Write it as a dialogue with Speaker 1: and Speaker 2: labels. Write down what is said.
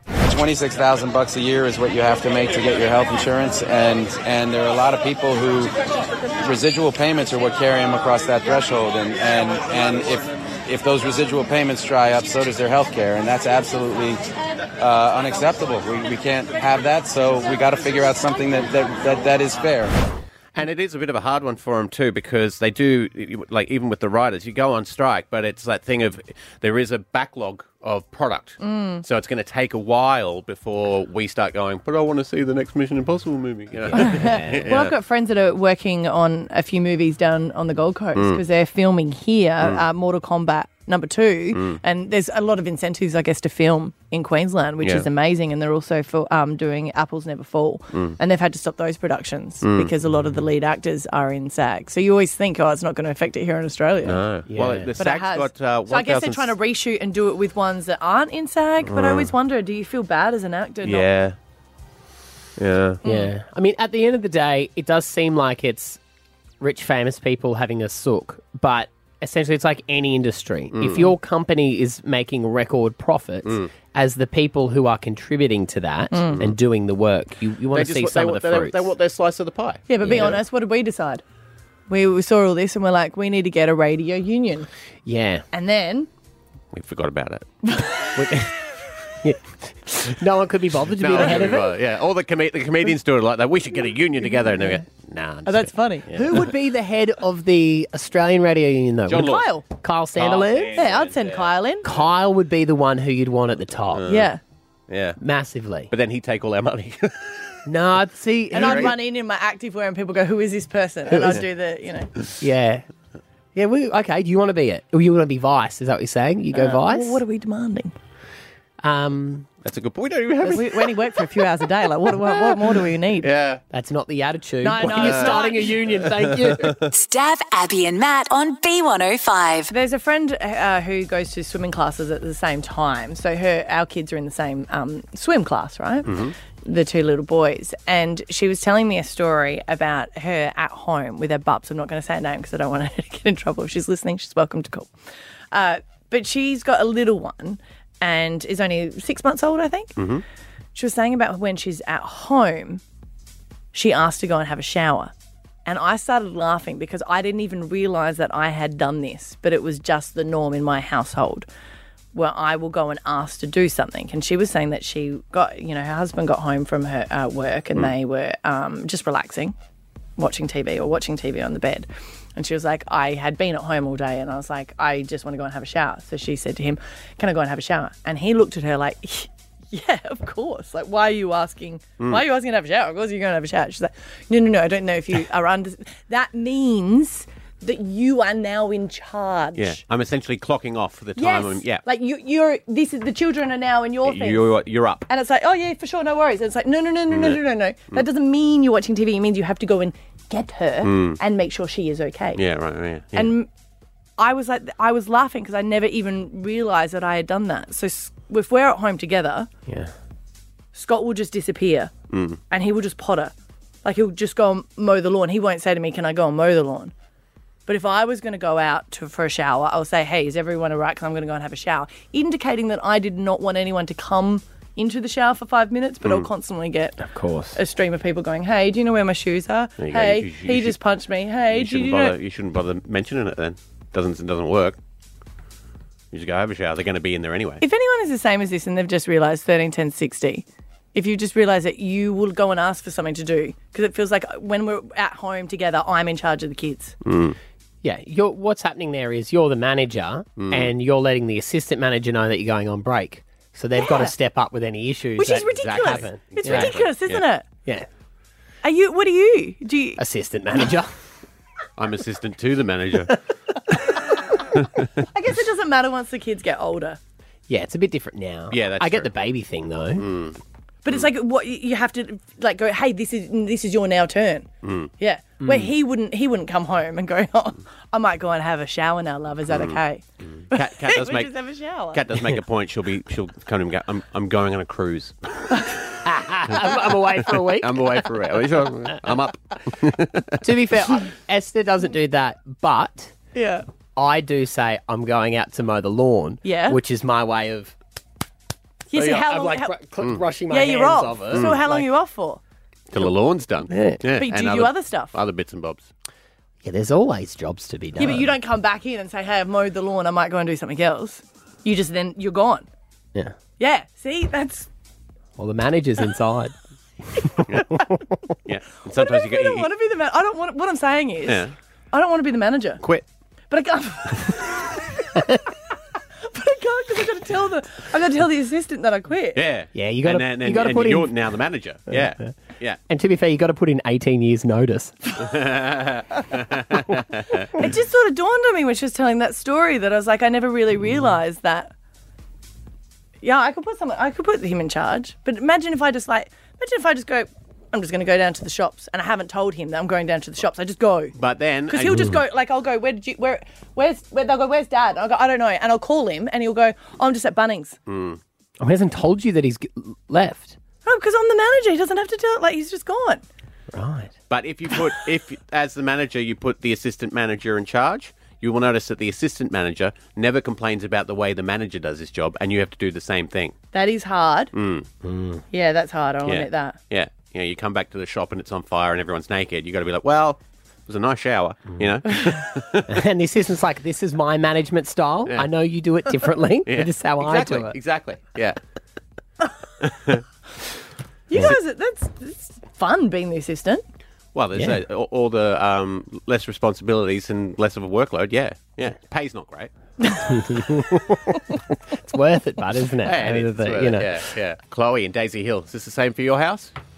Speaker 1: 26,000 bucks a year is what you have to make to get your health insurance and and there are a lot of people who residual payments are what carry them across that threshold and and and if if those residual payments dry up so does their health care and that's absolutely uh, unacceptable we, we can't have that so we got to figure out something that that, that that is fair
Speaker 2: And it is a bit of a hard one for them too because they do like even with the writers, you go on strike, but it's that thing of there is a backlog of product, so it's going to take a while before we start going. But I want to see the next Mission Impossible movie. You know?
Speaker 3: Well, I've got friends that are working on a few movies down on the Gold Coast
Speaker 2: Mm.
Speaker 3: because they're filming here uh, Mortal Kombat number two,
Speaker 2: Mm.
Speaker 3: and there's a lot of incentives, I guess, to film in Queensland, which
Speaker 2: Yeah.
Speaker 3: is amazing. And they're also for, um, doing Apples Never Fall,
Speaker 2: Mm.
Speaker 3: and they've had to stop those productions because a lot of the lead actors are in SAG. So you always think, oh, it's not going to affect it here in Australia.
Speaker 2: Well, the
Speaker 3: But it
Speaker 2: SAG's
Speaker 3: has.
Speaker 2: got uh,
Speaker 3: so I guess they're
Speaker 2: 1,000
Speaker 3: trying to reshoot and do it with ones that aren't in SAG. But I
Speaker 2: Mm.
Speaker 3: always wonder, do you feel bad as an actor? not-
Speaker 2: Yeah. Yeah.
Speaker 4: Yeah. I mean, at the end of the day, it does seem like it's rich, famous people having a sook, Mm. but essentially it's like any industry. If your company is making record profits as the people who are contributing to that and doing the work. You, you want to see some of the
Speaker 2: they-
Speaker 4: fruits.
Speaker 2: they want their slice of the pie.
Speaker 3: Yeah, but be honest, what did we decide? We, we saw all this and we're like, we need to get a radio union.
Speaker 4: yeah.
Speaker 3: And then
Speaker 2: We forgot about it.
Speaker 4: No one could be bothered to be the head of it.
Speaker 2: Yeah, all the, com- the comedians do it like that. We should get a union together. And they go, nah.
Speaker 3: Oh, that's funny.
Speaker 4: Who would be the head of the Australian Radio Union, though?
Speaker 2: John
Speaker 4: Would-
Speaker 2: Law.
Speaker 3: Kyle.
Speaker 4: Kyle Sandilands?
Speaker 3: Yeah, I'd send Kyle in.
Speaker 4: Kyle would be the one who you'd want at the top.
Speaker 3: Yeah.
Speaker 2: Yeah.
Speaker 4: Massively.
Speaker 2: But then he'd take all our money.
Speaker 4: no, I'd see.
Speaker 3: And I'd run in in my active wear and people go, who is this person? And I'd do the, you know.
Speaker 4: Yeah. Yeah, we, okay. Do you want to be it? Or you want to be Vice? Is that what you're saying? You go Vice?
Speaker 3: Uh, Well, what are we demanding?
Speaker 4: um,
Speaker 2: that's a good point. We don't even have any.
Speaker 3: We, we only work for a few hours a day. Like, what, what, what more do we need?
Speaker 2: Yeah.
Speaker 4: that's not the attitude.
Speaker 3: No, no,
Speaker 4: you're
Speaker 3: no.
Speaker 4: starting a union. Thank you.
Speaker 5: Stab Abby and Matt on B105.
Speaker 3: There's a friend uh, who goes to swimming classes at the same time. So her, our kids are in the same um, swim class, right?
Speaker 2: Mm-hmm.
Speaker 3: The two little boys, and she was telling me a story about her at home with her bups. I'm not going to say her name because I don't want her to get in trouble. If she's listening, she's welcome to call. Uh, but she's got a little one, and is only six months old, I think. She was saying about when she's at home, she asked to go and have a shower. And I started laughing because I didn't even realize that I had done this, but it was just the norm in my household where I will go and ask to do something. And she was saying that she got, you know, her husband got home from her uh, work and they were um, just relaxing, watching TV or watching TV on the bed. And she was like, I had been at home all day and I was like, I just want to go and have a shower. So she said to him, Can I go and have a shower? And he looked at her like, yeah, of course. Like, why are you asking? Why are you asking to have a shower? Of course you're going to have a shower. She's like, no, no, no. I don't know if you are under. That means that you are now in charge.
Speaker 2: Yeah. I'm essentially clocking off for the
Speaker 3: Yes.
Speaker 2: time. I'm- Yeah.
Speaker 3: Like you, you're. This is the children are now in your thing.
Speaker 2: you're, you're up.
Speaker 3: and it's like, oh yeah, for sure, no worries. And it's like, no, no, no, no, no, no, no, no.
Speaker 2: Mm.
Speaker 3: That doesn't mean you're watching TV. It means you have to go and get her and make sure she is okay.
Speaker 2: Mm. Yeah, right. Yeah. yeah.
Speaker 3: And I was like, I was laughing because I never even realised that I had done that. So s- if we're at home together,
Speaker 4: Yeah.
Speaker 3: Scott will just disappear
Speaker 2: Mm.
Speaker 3: and he will just potter. Like he'll just go and mow the lawn. He won't say to me, Can I go and mow the lawn? But if I was going to go out to, for a shower, I'll say, Hey, is everyone all right? Because I'm going to go and have a shower, indicating that I did not want anyone to come into the shower for five minutes, but
Speaker 2: Mm.
Speaker 3: I'll constantly get
Speaker 4: Of course.
Speaker 3: a stream of people going, Hey, do you know where my shoes are?
Speaker 2: you go.
Speaker 3: Hey,
Speaker 2: You should- you
Speaker 3: he
Speaker 2: should-
Speaker 3: just punched me. Hey,
Speaker 2: you
Speaker 3: do
Speaker 2: shouldn't
Speaker 3: you
Speaker 2: bother.
Speaker 3: know?
Speaker 2: You shouldn't bother mentioning it then. Doesn't it doesn't work. You just go have a shower. They're going to be in there anyway.
Speaker 3: If anyone is the same as this and they've just realised 13, 10, 60, if you just realise that you will go and ask for something to do, because it feels like when we're at home together, I'm in charge of the kids.
Speaker 2: Mm.
Speaker 4: Yeah, you're, what's happening there is you're the manager
Speaker 2: Mm.
Speaker 4: and you're letting the assistant manager know that you're going on break. So they've got to
Speaker 3: Yeah.
Speaker 4: step up with any issues.
Speaker 3: Which is
Speaker 4: that- that
Speaker 3: ridiculous.
Speaker 4: happen.
Speaker 3: It's
Speaker 4: yeah.
Speaker 3: ridiculous, isn't it?
Speaker 4: Yeah.
Speaker 3: Are you? What are you? Do you?
Speaker 4: Assistant manager.
Speaker 2: I'm assistant to the manager.
Speaker 3: I guess it doesn't matter once the kids get older.
Speaker 4: yeah, it's a bit different now.
Speaker 2: Yeah, that's
Speaker 4: I get
Speaker 2: true. Mm.
Speaker 4: the baby thing though.
Speaker 3: But it's like what you you have to like go. Hey, this is this is your now turn.
Speaker 2: Mm.
Speaker 3: Yeah, where he wouldn't he wouldn't come home and go. Oh, I might go and have a shower now, love. Is that okay?
Speaker 2: Cat, cat does
Speaker 3: We
Speaker 2: make
Speaker 3: just have a shower.
Speaker 2: Cat does make a point. She'll be she'll come to him. And go, I'm I'm going on a cruise.
Speaker 4: I'm, I'm away for a week. Um,
Speaker 2: I'm away for it. I'm up.
Speaker 4: to be fair, I- Esther doesn't do that, but
Speaker 3: Yeah.
Speaker 4: I do say I'm going out to mow the lawn.
Speaker 3: Yeah.
Speaker 4: Which is my way of
Speaker 3: You see how
Speaker 4: I'm
Speaker 3: long?
Speaker 4: like
Speaker 3: how- Hmm.
Speaker 4: ru- cl- brushing my
Speaker 3: yeah,
Speaker 4: hands
Speaker 3: you're off.
Speaker 4: off it.
Speaker 3: So how long are you off for?
Speaker 2: Till the lawn's done. Yeah.
Speaker 3: But you
Speaker 2: and
Speaker 3: do other, stuff.
Speaker 2: Other bits and bobs.
Speaker 4: Yeah, there's always jobs to be done.
Speaker 3: yeah, but you don't come back in and say, "Hey, I've mowed the lawn. I might go and do something else." You just then you're gone.
Speaker 4: Yeah.
Speaker 3: Yeah. See, that's
Speaker 4: Well, the manager's inside.
Speaker 2: Yeah. And sometimes you
Speaker 3: I
Speaker 2: get
Speaker 3: don't
Speaker 2: you,
Speaker 3: want to be the man. I don't want. What I'm saying is,
Speaker 2: Yeah.
Speaker 3: I don't want to be the manager.
Speaker 2: quit.
Speaker 3: But I can't. but I can't because I got to tell the. I got to tell the assistant that I quit.
Speaker 2: Yeah.
Speaker 4: Yeah, you gotta-
Speaker 2: And then,
Speaker 4: you
Speaker 2: and-
Speaker 4: gotta
Speaker 2: and
Speaker 4: put in-
Speaker 2: you're now the manager. Yeah. Yeah.
Speaker 4: And to be fair, you got to put in 18 years' notice.
Speaker 3: It just sort of dawned on me when she was telling that story that I was like, I never really
Speaker 2: Mm.
Speaker 3: realised that. Yeah, I could put someone. I could put him in charge. But imagine if I just like. Imagine if I just go. I'm just going to go down to the shops, and I haven't told him that I'm going down to the shops. I just go.
Speaker 2: But then
Speaker 3: Because he'll just go like, "I'll go. Where did you? Where? Where's? Where? They'll go. Where's Dad? And I'll go. I don't know. And I'll call him, and he'll go. Oh, I'm just at Bunnings.
Speaker 2: Hmm.
Speaker 4: Oh, he hasn't told you that he's g- left.
Speaker 3: No, because Oh, I'm the manager. He doesn't have to tell. Like he's just gone.
Speaker 4: Right.
Speaker 2: But if you put if as the manager you put the assistant manager in charge, you will notice that the assistant manager never complains about the way the manager does his job, and you have to do the same thing.
Speaker 3: That is hard.
Speaker 4: Hmm.
Speaker 3: Yeah, that's hard. I'll
Speaker 2: Yeah.
Speaker 3: admit that.
Speaker 2: Yeah. You know, you come back to the shop and it's on fire and everyone's naked. You got to be like, well, it was a nice shower,
Speaker 4: Hmm.
Speaker 2: you know?
Speaker 4: and the assistant's like, "This is my management style. I know you do it differently.
Speaker 2: Yeah.
Speaker 4: But this is how
Speaker 2: exactly,
Speaker 4: I do it."
Speaker 2: Exactly. Yeah.
Speaker 3: You guys, that's, that's fun being the assistant.
Speaker 2: Well, there's
Speaker 4: Yeah.
Speaker 2: uh, all, all the um, less responsibilities and less of a workload. Yeah. Yeah. Pay's not great.
Speaker 4: It's worth it, bud, isn't it?
Speaker 2: Yeah, it
Speaker 4: End
Speaker 2: is.
Speaker 4: of the-
Speaker 2: It's worth
Speaker 4: you
Speaker 2: it.
Speaker 4: know.
Speaker 2: Yeah. Yeah. Chloe and Daisy Hill. Is this the same for your house?